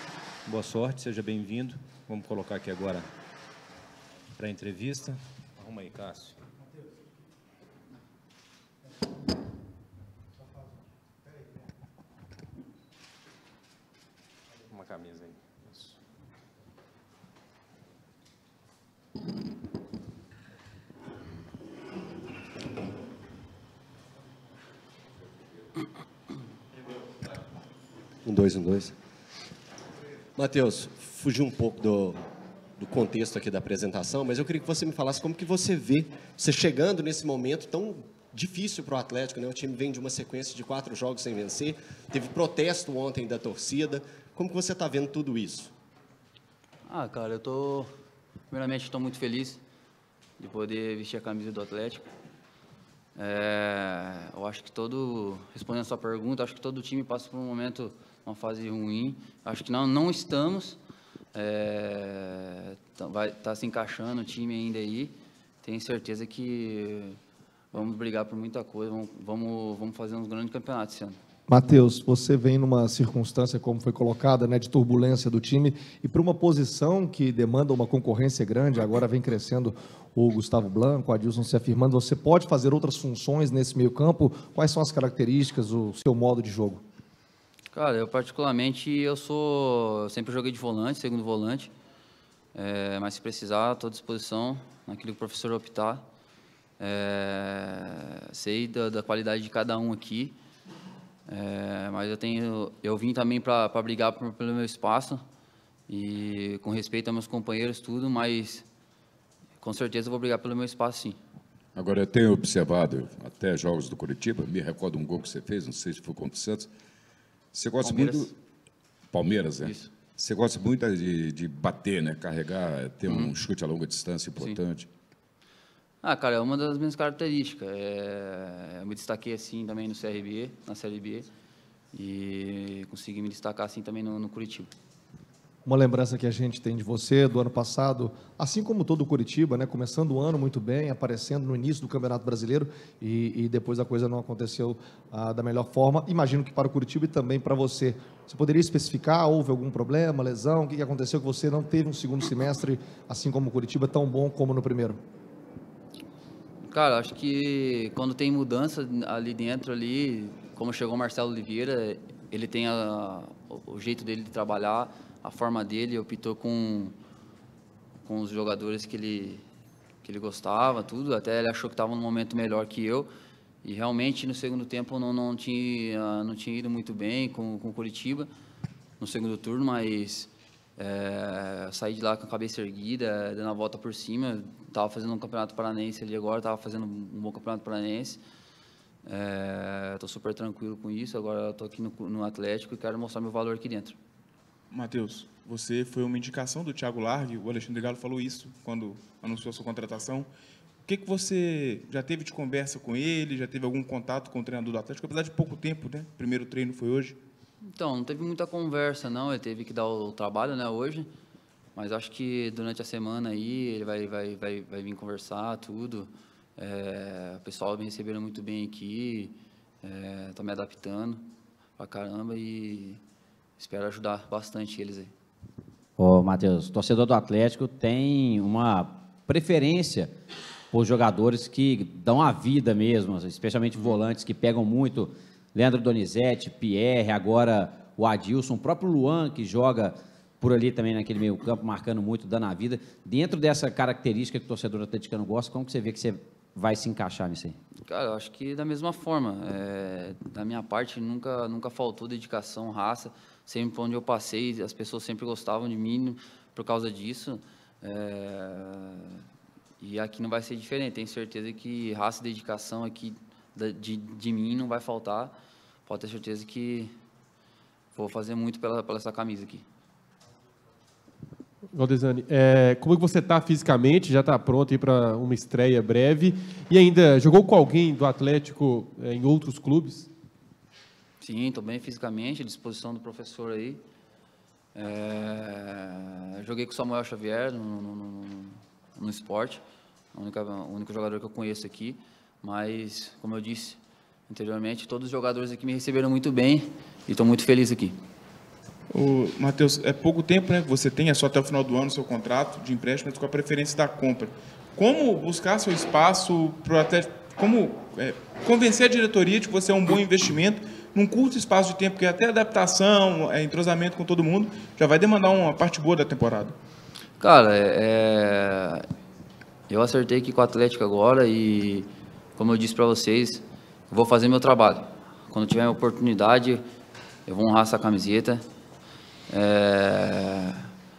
Boa sorte, seja bem-vindo. Vamos colocar aqui agora para a entrevista. Arruma aí, Cássio. Uma camisa aí. Um, dois, um, dois. Matheus, fugiu um pouco do, do contexto aqui da apresentação, mas eu queria que você me falasse como que você vê você chegando nesse momento tão difícil para o Atlético, né? O time vem de uma sequência de quatro jogos sem vencer, teve protesto ontem da torcida. Como que você está vendo tudo isso? Ah, cara, eu tô primeiramente estou muito feliz de poder vestir a camisa do Atlético. É, eu acho que todo respondendo a sua pergunta, acho que todo time passa por um momento, uma fase ruim. Acho que não não estamos. É, vai tá se encaixando o time ainda aí. Tenho certeza que vamos brigar por muita coisa. Vamos vamos, vamos fazer uns grandes campeonatos esse ano. Matheus, você vem numa circunstância, como foi colocada, né, de turbulência do time, e para uma posição que demanda uma concorrência grande, agora vem crescendo o Gustavo Blanco, o Adilson se afirmando, você pode fazer outras funções nesse meio campo? Quais são as características, o seu modo de jogo? Cara, eu particularmente, eu sou, sempre joguei de volante, segundo volante, é, mas se precisar, estou à disposição, naquilo que o professor optar. É, sei da, da qualidade de cada um aqui, é, mas eu tenho, eu vim também para brigar pelo meu espaço e com respeito aos meus companheiros tudo, mas com certeza vou brigar pelo meu espaço sim. Agora eu tenho observado até jogos do Curitiba, me recordo um gol que você fez, não sei se foi contra o Santos. Você gosta Palmeiras. muito Palmeiras, né? Isso. Você gosta muito de, de bater, né? Carregar, ter Uhum. um chute a longa distância importante. Ah, cara, é uma das minhas características. É, eu me destaquei assim também no CRB, na Série B, e consegui me destacar assim também no, no Curitiba. Uma lembrança que a gente tem de você do ano passado, assim como todo o Curitiba, né, começando o ano muito bem, aparecendo no início do Campeonato Brasileiro e, e depois a coisa não aconteceu ah, da melhor forma. Imagino que para o Curitiba e também para você. Você poderia especificar? Houve algum problema, lesão? O que aconteceu que você não teve um segundo semestre, assim como o Curitiba, tão bom como no primeiro? Cara, acho que quando tem mudança ali dentro, ali, como chegou o Marcelo Oliveira, ele tem a- o jeito dele de trabalhar, a forma dele, optou com, com os jogadores que ele, que ele gostava, tudo. Até ele achou que estava num momento melhor que eu. E realmente no segundo tempo não, não, tinha, não tinha ido muito bem com, com o Curitiba no segundo turno, mas é, saí de lá com a cabeça erguida, dando a volta por cima. Estava fazendo um campeonato paranense ali agora, estava fazendo um bom campeonato paranense. Estou super tranquilo com isso. Agora estou aqui no, no Atlético e quero mostrar meu valor aqui dentro. Matheus, você foi uma indicação do Thiago Largue, o Alexandre Galo falou isso quando anunciou a sua contratação. O que, que você já teve de conversa com ele? Já teve algum contato com o treinador do Atlético? Apesar de pouco tempo, né? O primeiro treino foi hoje. Então, não teve muita conversa, não. Ele teve que dar o trabalho, né, hoje. Mas acho que durante a semana aí ele vai, vai, vai, vai vir conversar, tudo. É, o pessoal me recebendo muito bem aqui. Estou me adaptando pra caramba e espero ajudar bastante eles aí. Ô, Matheus, torcedor do Atlético tem uma preferência por jogadores que dão a vida mesmo, especialmente volantes que pegam muito. Leandro Donizete, Pierre, agora o Adilson, o próprio Luan, que joga por ali também naquele meio campo, marcando muito, dando a vida. Dentro dessa característica que o torcedor atleticano gosta, como que você vê que você vai se encaixar nisso aí? Cara, eu acho que da mesma forma. É, da minha parte, nunca, nunca faltou dedicação, raça. Sempre onde eu passei, as pessoas sempre gostavam de mim por causa disso. É, e aqui não vai ser diferente. Tenho certeza que raça e dedicação aqui da- de, de mim não vai faltar. Pode ter certeza que vou fazer muito pela, pela essa camisa aqui. Valdesani, é, como que você está fisicamente? Já está pronto para uma estreia breve? E ainda, jogou com alguém do Atlético é, em outros clubes? Sim, estou bem fisicamente, à disposição do professor aí. É, joguei com o Samuel Xavier no, no, no, no esporte, o único, o único jogador que eu conheço aqui. Mas, como eu disse anteriormente, todos os jogadores aqui me receberam muito bem e estou muito feliz aqui. O Matheus, é pouco tempo, né? que Você tem é só até o final do ano seu contrato de empréstimo mas com a preferência da compra. Como buscar seu espaço para até como é, convencer a diretoria de que você é um bom investimento num curto espaço de tempo, porque até adaptação, é, entrosamento com todo mundo já vai demandar uma parte boa da temporada. Cara, é, é, eu acertei aqui com o Atlético agora e, como eu disse para vocês, vou fazer meu trabalho. Quando tiver oportunidade, eu vou honrar essa camiseta. É,